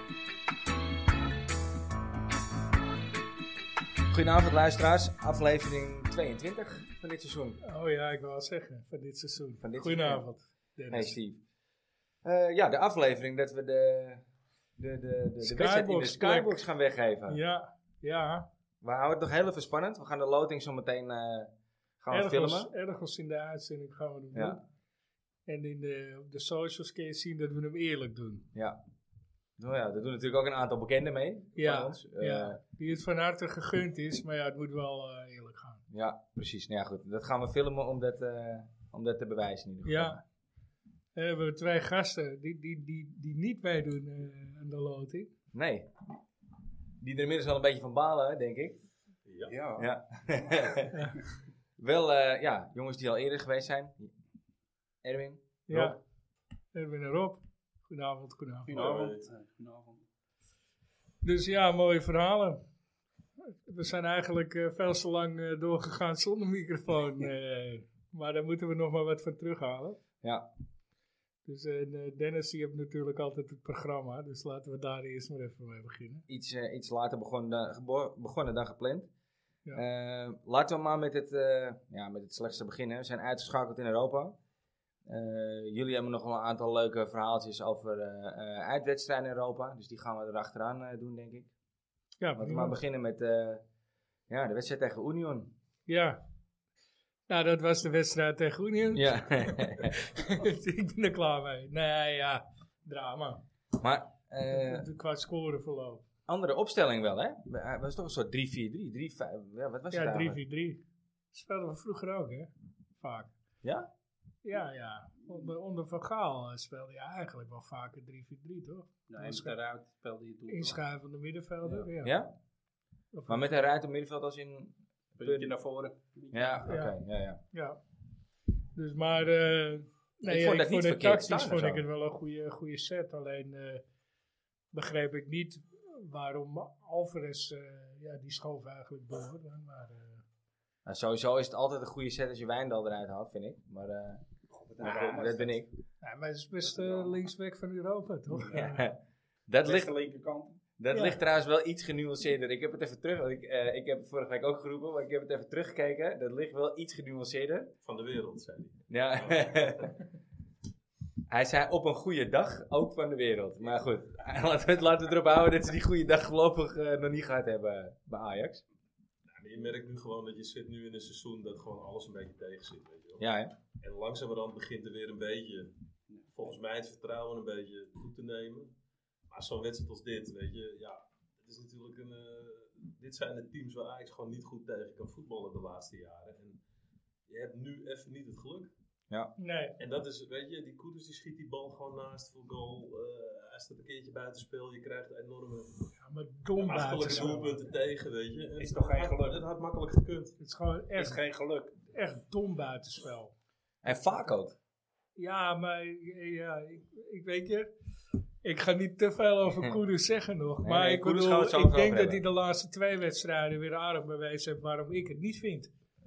Goedenavond luisteraars, aflevering 22 van dit seizoen. Oh ja, ik wou het zeggen, van dit seizoen. Van dit Goedenavond, Hey Dennis. Steve. Eh, ja, de aflevering dat we de, de, de, de, de wedstrijd in de Skybox Cup. Skybox gaan weggeven. Ja, ja. We houden het nog heel even spannend. We gaan de loting zo meteen eh, gaan we Ergens, filmen. ergens in de uitzending gaan we hem Ja. doen. En in de, op de socials kun je zien dat we hem eerlijk doen. Ja. Nou ja, er doen natuurlijk ook een aantal bekenden mee van Ja, ons. Eh, ja, die het van harte gegund is, maar ja, het moet wel eh, eerlijk gaan. ja, precies. Nou ja, goed. Dat gaan we filmen om dat, eh, om dat te bewijzen in ieder geval. Ja. Eh, We hebben twee gasten die, die, die, die niet meedoen eh, aan de loting. Nee. Die er inmiddels al een beetje van balen, denk ik. Ja. Ja. Wel, eh, ja, jongens die al eerder geweest zijn. Erwin. Rob. Ja, Erwin en Rob. Goedenavond, goedenavond. Goedenavond. Eh, Goedenavond. Dus ja, mooie verhalen. We zijn eigenlijk eh, veel te lang eh, doorgegaan zonder microfoon. eh, maar daar moeten we nog maar wat van terughalen. Ja, Dus en, eh, Dennis, die hebt natuurlijk altijd het programma. Dus laten we daar eerst maar even mee beginnen. iets, eh, iets later begonnen, gebo- begonnen dan gepland. Ja. Eh, laten we maar met het, eh, ja, met het slechtste beginnen. We zijn uitgeschakeld in Europa. Eh, jullie hebben nog wel een aantal leuke verhaaltjes over eh, eh, uitwedstrijden in Europa. Dus die gaan we erachteraan eh doen, denk ik. Ja, Laten we prima. maar beginnen met eh, ja, de wedstrijd tegen Union. ja. Nou, dat was de wedstrijd tegen Union. Ja. Ik ben er klaar mee. Nee, ja. Drama. maar eh, Qua scoreverloop. andere opstelling wel, hè? Het was toch een soort 3-4-3, 3 ja, wat was het Ja, eigenlijk? 3-4-3. Speelden we vroeger ook, hè? Vaak. Ja? Ja, ja. Onder, onder Van Gaal eh, speelde je eigenlijk wel vaker 3-4-3, toch? Nou, en daaruit speelde je toen toch? Inschuivende middenvelder, ja. Ja? Of- Maar met een ruit op middenveld als in... Puntje naar voren. Ja, oké. Ja. Ja, ja. ja. Dus maar... eh nee, vond dat niet ja, vond het verkeerd staan tactisch of vond zo. ik het wel een goede, goede set. Alleen eh, begreep ik niet waarom Alvarez... eh, ja, die schoof eigenlijk door. hè, Maar, eh, Nou, sowieso is het altijd een goede set als je Wijndal eruit haalt, vind ik. Maar eh, maar goed, dat ben ik. nou, maar het is best eh, linksback van Europa, toch? Dat, Ligt ligt, de linkerkant. dat Ja. ligt trouwens wel iets genuanceerder. Ik heb het even terug... Want ik, eh, ik heb het vorige week ook geroepen, maar ik heb het even teruggekeken. Dat ligt wel iets genuanceerder. van de wereld, zei hij. Ja. Oh. Hij zei op een goede dag ook van de wereld. Maar goed, laten we, het- laten we erop houden dat ze die goede dag voorlopig eh, nog niet gehad hebben bij Ajax. Ja, maar je merkt nu gewoon dat je zit nu in een seizoen dat gewoon alles een beetje tegen zit. Weet je wel. Ja, hè? En langzamerhand begint er weer een beetje, volgens mij het vertrouwen een beetje toe te nemen. Maar zo'n wedstrijd als dit, weet je, ja, het is natuurlijk een, eh, dit zijn de teams waar Ajax gewoon niet goed tegen kan voetballen de laatste jaren. En je hebt nu even niet het geluk. Nee. En dat is, weet je, die Koeders die schiet die bal gewoon naast voor goal. Eh, hij staat een keertje buitenspel, je krijgt een enorme Ja, maar dom makkelijke buitenspel. doelpunten tegen, weet je. En Is toch geen het had- geluk? Het had makkelijk gekund. Het is gewoon Is echt, geen geluk. echt dom buitenspel. En vaak ook. Ja, maar ja, ik, ik weet je, ik ga niet te veel over Koeders zeggen nog. Nee, maar nee, ik, Kudus bedoel, gaan we het zo ik over denk dat hebben. hij de laatste twee wedstrijden weer aardig bewezen heeft waarom ik het niet vind.